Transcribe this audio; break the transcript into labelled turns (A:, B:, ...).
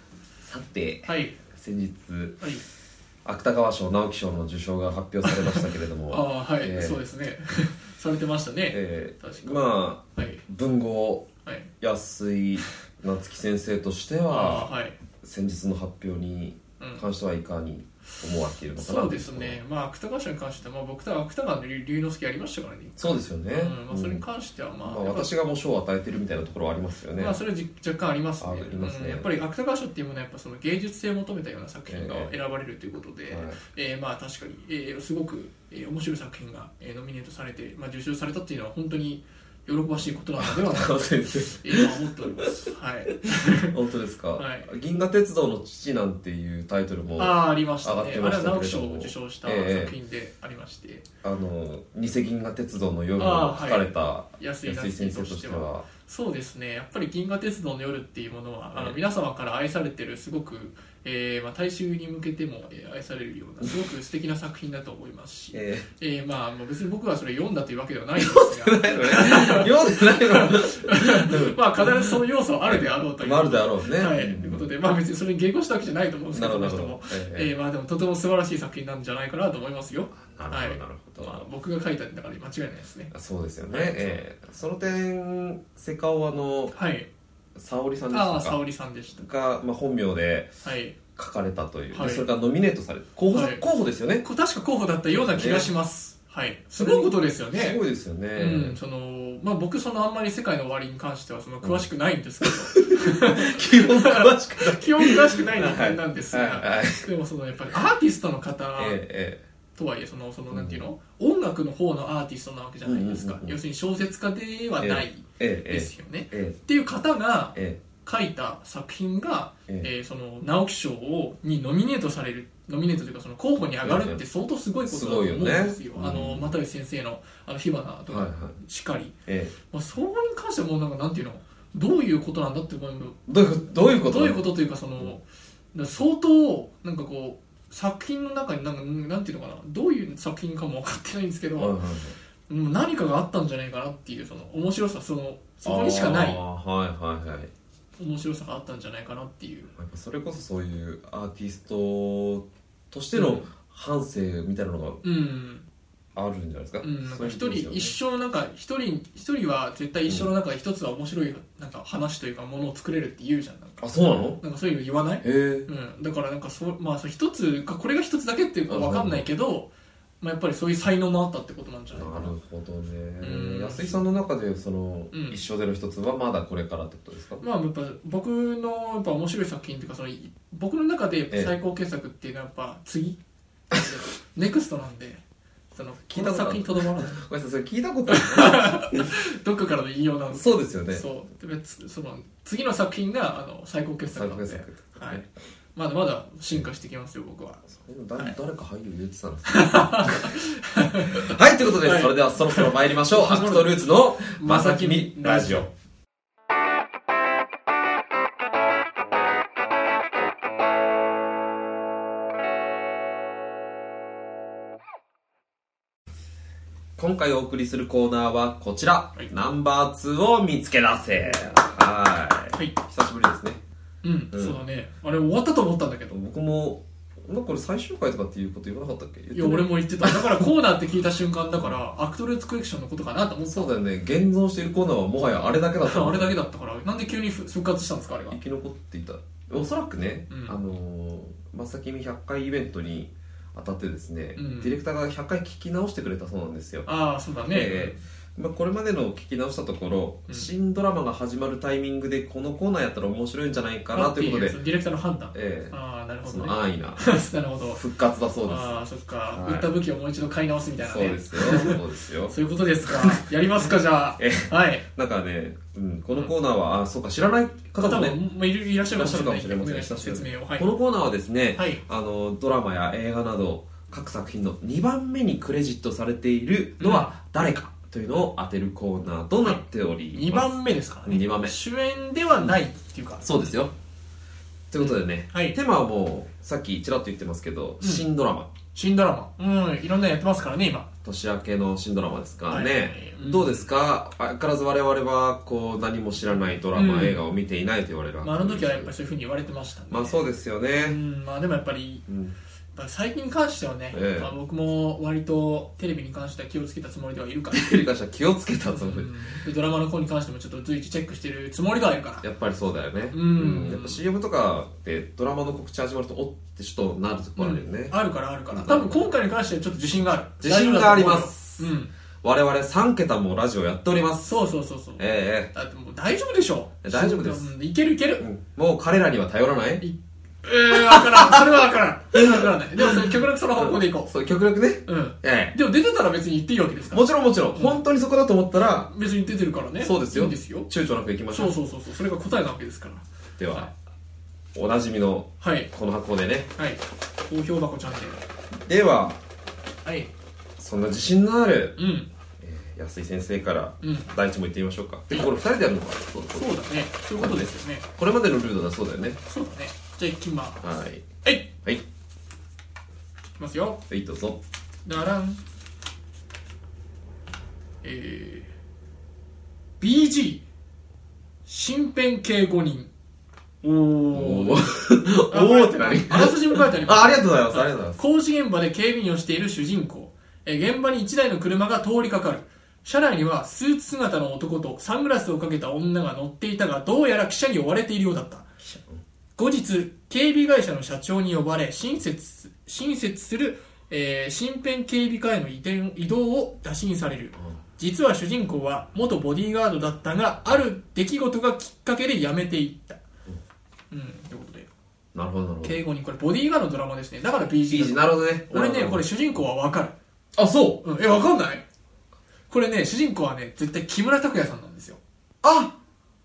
A: さて
B: はい
A: 先日
B: はい
A: 芥川賞直木賞の受賞が発表されましたけれども
B: ああはい、
A: えー
B: そうですね されてましたね、
A: えー
B: 確か
A: まあ
B: はい
A: 文豪
B: はい
A: 安井夏樹先生として
B: あ
A: は
B: あはい
A: 先日の発表に
B: うん
A: 関してはいかに思われているのかな
B: そうですねまあ芥川賞に関しては、まあ、僕とは芥川の龍龍之介ありましたからね
A: そうですよね、
B: うんまあ、それ
A: う
B: に
A: ん
B: 関してはま
A: ま
B: あ、
A: あ
B: やっぱ
A: 私がもう賞を与えてるみたいなところはありますよね、
B: まあそれはじ若干ありますね
A: ありますね
B: うんやっぱり芥川賞っていうものはやっぱその芸術性を求めたような作品が
A: ええ
B: 選ばれるということで、
A: はい
B: えーまあ確かに、えーすごく、えー面白い作品が、えーノミネートされて、まあ、受賞されたっていうのは本当に喜ばしいことなのではない
A: 芥
B: かと
A: 川先生
B: えー思っております はい
A: 本当ですか、
B: はい
A: 銀河鉄道の父」なんていうタイトルもあ
B: ああありました
A: 上
B: ねあ
A: が
B: れ
A: ってま
B: は
A: したけれども
B: 直木賞を受賞した
A: ええ
B: 作品でありまして、
A: の偽銀河鉄道の夜
B: あ
A: を
B: ー
A: 書かれた
B: 安井
A: 安井
B: 夏樹
A: 先生
B: と
A: と
B: し
A: してて
B: は
A: は
B: そうですねやっぱり「銀河鉄道の夜」っていうものは、あ
A: え
B: の
A: え
B: 皆様から愛されてるすごく、えーまあ、大衆に向けても、えー愛されるよ うなすごく素敵な作品だと思いますし、え
A: え
B: ーまあ、まあ別に僕はそれ読んだというわけではないんです が
A: え読んでないの
B: まあ必ずその要素はあるであろうという、
A: まああるであろうね
B: はい、
A: うん
B: ということで、まあ、別にそれに迎合したわけじゃないと思うんですけ
A: なる
B: ど
A: ほ
B: そ
A: ど
B: の
A: なる
B: 人
A: ほ
B: も
A: ど、、
B: え
A: え
B: ーまあ、でもとても素晴らしい作品なんじゃないかなと思いますよ、
A: えなるほどなるほど、
B: まあ、僕が書いたんだから間違いないですね
A: そうですよね、
B: はい
A: ええその点セカオワの
B: はい
A: 沙織さんで
B: ああ
A: した
B: 沙
A: か
B: 織さんでした
A: が、まあ、本名で
B: はい
A: 書かれたという、で
B: はい
A: それがノミネートされ候補,、
B: はい
A: 候補ですよね
B: こ確か候補だったような気がします、はいすごいことですよ
A: す
B: ね
A: ごいですよね、
B: うん、そのまあ、僕そのあんまり「世界の終わり」に関してはその詳しくないんですけど、
A: 基本詳しく
B: 基本詳しく ない人間なんですが、
A: はいはいはい
B: でもそのやっぱりアーティストの方
A: え
B: とはいえそのそのなんていうの、音楽の方のアーティストなわけじゃないですか、
A: うんうんうんうん
B: 要するに小説家ではない
A: ええええ
B: ですよね、
A: え
B: っていう方が
A: ええ
B: 書いた作品が、
A: ええ
B: えーその直木賞をにノミネートされるノミネートというかその候補に上がるって相当すごいことだと思うんです
A: す
B: よ
A: ごいよね
B: あの
A: うん
B: 又吉先生のあの火花と
A: はいは
B: か
A: い
B: しっかり、
A: ええ
B: まあ、そこに関してはもうなんかなんていうのどういうことなんだって思う
A: どういうことどういうこと
B: どういうことというかその相当なんかこう作品の中になんかなんていうのかなどういう作品かも分かってないんですけど、
A: はいはいはい
B: もう何かがあったんじゃないかなっていうその面白さそのそこにしかな
A: あ
B: い
A: ーはいはいはい
B: 面白さがあったんじゃないかなっていう
A: やっぱそれこそそういうアーティストとしての反省みたいなの
B: うん
A: があるんじゃないですか
B: うん、なん
A: そう
B: か一
A: いう
B: 人
A: ことで
B: 一
A: す
B: 生なんか一人一人は絶対一生の中で一つは面白いなんか話というかものを作れるって言うじゃんなん
A: よね
B: か
A: あそうなの
B: なんかそういうの言わない、
A: へえ
B: うん、だからなんかそうまあそう一つかこれが一つだけっていうかわかんないけど、まあ、やっぱりそういう才能もあったってことなんじゃない
A: な
B: かな
A: るほど
B: うん
A: ね安井さんの中でその
B: うん
A: 一生での一つはまだこれからってことですか
B: まあやっぱ僕のやっぱ面白い作品っていうかその僕の中で
A: ええ
B: 最高傑作っていうのはやっぱ 次ネクストなんでその
A: 聞
B: こ
A: い
B: の
A: たことあ
B: 作
A: る
B: 品とどまらない
A: ごめんなさいそれ聞いたこと
B: どっかからの引用なんです
A: そうですよね
B: そうで別その次の作品があの最高傑作
A: 三
B: な
A: ヶ
B: んで
A: 月作ってことね
B: はい、まだまだ進化してきますよ僕は
A: そういうのだ誰か俳優言ってたんですか はいということで、
B: はい
A: それではそろそろ参りましょうアクトルーツの「まさきみラジオ」今回お送りするコーナーはこちら、
B: はい
A: ナンバー2を見つけ出せはい
B: はい
A: 久しぶりですね
B: うん、
A: うん
B: そうだねあれ終わったと思ったんだけど
A: 僕もなんかこれ最終回とかっていうこと言わなかったっけ言っ
B: い
A: て
B: や
A: な
B: 俺も言ってただからコーナーって聞いた瞬間だからアクトルーツコレクションのことかなと思って
A: そうだよね現存しているコーナーはもはやあれだけだった
B: た あれだけ
A: だ
B: だったからなんで急にふ復活したんですかあれが
A: 生き残っていたおそらくね、
B: うん
A: あのーまさきみ100回イベントに当たってですね、
B: うん
A: ディレクターが100回聞き直してくれたそうなんですよ
B: ああそうだね、
A: ええまあ、これまでの聞き直したところ、
B: うん
A: 新ドラマが始まるタイミングでこのコーナーやったら面白いんじゃないかなということ
B: あ
A: で
B: ってそ、のディレクターの判断、
A: ええ
B: ああなるほ
A: そ
B: どね
A: の安易な
B: なるほど
A: 復活だそうです
B: ああそっか、
A: はい
B: 売った武器をもう一度買い直すみたいな
A: そう
B: ね
A: ですよそうですよ
B: そういうことですかやりますかじゃあ
A: え
B: はい
A: なんかね、うん、このコーナーは、あそうか知らない方
B: 方
A: も
B: も
A: ね
B: もういるいらっしゃ
A: い
B: る
A: ら
B: か
A: っ
B: も
A: しゃ
B: し
A: る
B: れ
A: か
B: な
A: も
B: い
A: しれません
B: 説明をはい
A: このコーナーはですね、
B: はい
A: あのドラマや映画など各作品の2番目にクレジットされているのは誰かというのを当てるコーナーとなっており
B: 2
A: ます、
B: 番目ですからね
A: 二番目
B: 主演ではないっていうか
A: そうですよということでね、
B: はい
A: テーマはもうさっきちらっと言ってますけど、
B: うん
A: 新ドラマ
B: 新ドラマうんいろんなのやってますからね今
A: 年明けの新ドラマですからね、
B: はいはいうん
A: どうですか相変わらず我々はこう何も知らないドラマ、
B: うん
A: 映画を見ていないと言われるわけ
B: まあ、あの時はやっぱり
A: り
B: そういうふうに言われてましたね
A: まあそうですよ
B: う
A: ね、
B: んまあでもやっぱり
A: うん
B: やっぱ最近に関してはね、
A: ええ
B: まあ、僕も割とテレビに関しては気をつけたつもりではい るから、
A: テレビからしたら気をつけたつ
B: う
A: もり、
B: んでドラマの方に関してもちょっと随時チェックしてるつもりではいるから
A: やっぱりそうだよね、
B: うん
A: やっぱ CM とかでドラマの告知始まるとおってちょっとなるところあるよね、
B: うんあるからあるから多分今回に関してはちょっと自信がある
A: 自信があります
B: 大丈夫だと思うよ
A: 我々3桁もラジオやっておりま
B: うん
A: す
B: そうそうそうそう
A: え
B: だってもう大丈夫でしょ
A: え大丈夫です
B: うんいけるいけ
A: えええ
B: る
A: うんもう彼らには頼らない
B: いえー、わからんそれはわからんそれはわからないでもその極力その方向でいこ
A: そう極力ね
B: ううん
A: え
B: でも出てたら別に言っていいわけです
A: え
B: から
A: もちろんもちろん、
B: うん
A: 本当にそこだと思ったら
B: 別に出てるからね
A: そうですよ
B: いいんですよ
A: 躊躇なくいきましょ
B: そううそうそうそうそれが答えなわけですから
A: では、
B: は
A: おなじみの
B: はい
A: この箱でね
B: はい投票箱チャンネル
A: では
B: はい
A: そんな自信のある、
B: うん
A: えー安井先生から
B: うん
A: 第一問いってみましょうかでこれ2人でやるのかそう
B: そう
A: そう
B: だねそういうことですよね
A: これまでのルールだそうだよね
B: そうだねじゃあいきます
A: はい
B: はいい
A: はい
B: きますよ
A: はいどうぞ
B: だらんえー、BG 身辺計5人お
A: おお
B: お
A: おーって何
B: あらすじも書いてあります
A: あありがとうございますありがとうございます
B: 工事現場で警備員をしている主人公えー現場に1台の車が通りかかる車内にはスーツ姿の男とサングラスをかけた女が乗っていたがどうやら記者に追われているようだった後日警備会社の社長に呼ばれ親切す親切する、えー身辺警備課への移転移動を打診される実は主人公は元ボディーガードだったがある出来事がきっかけで辞めていったうんということで
A: なるほどなるほど
B: 敬語にこれボディーガードのドラマですねだから BG だ
A: BG なるほどね
B: 俺
A: なる
B: ね
A: ほど
B: これ主人公は分かる、
A: あそう
B: うん、え分かんないこれね主人公はね絶対木村拓哉さんなんですよ
A: あ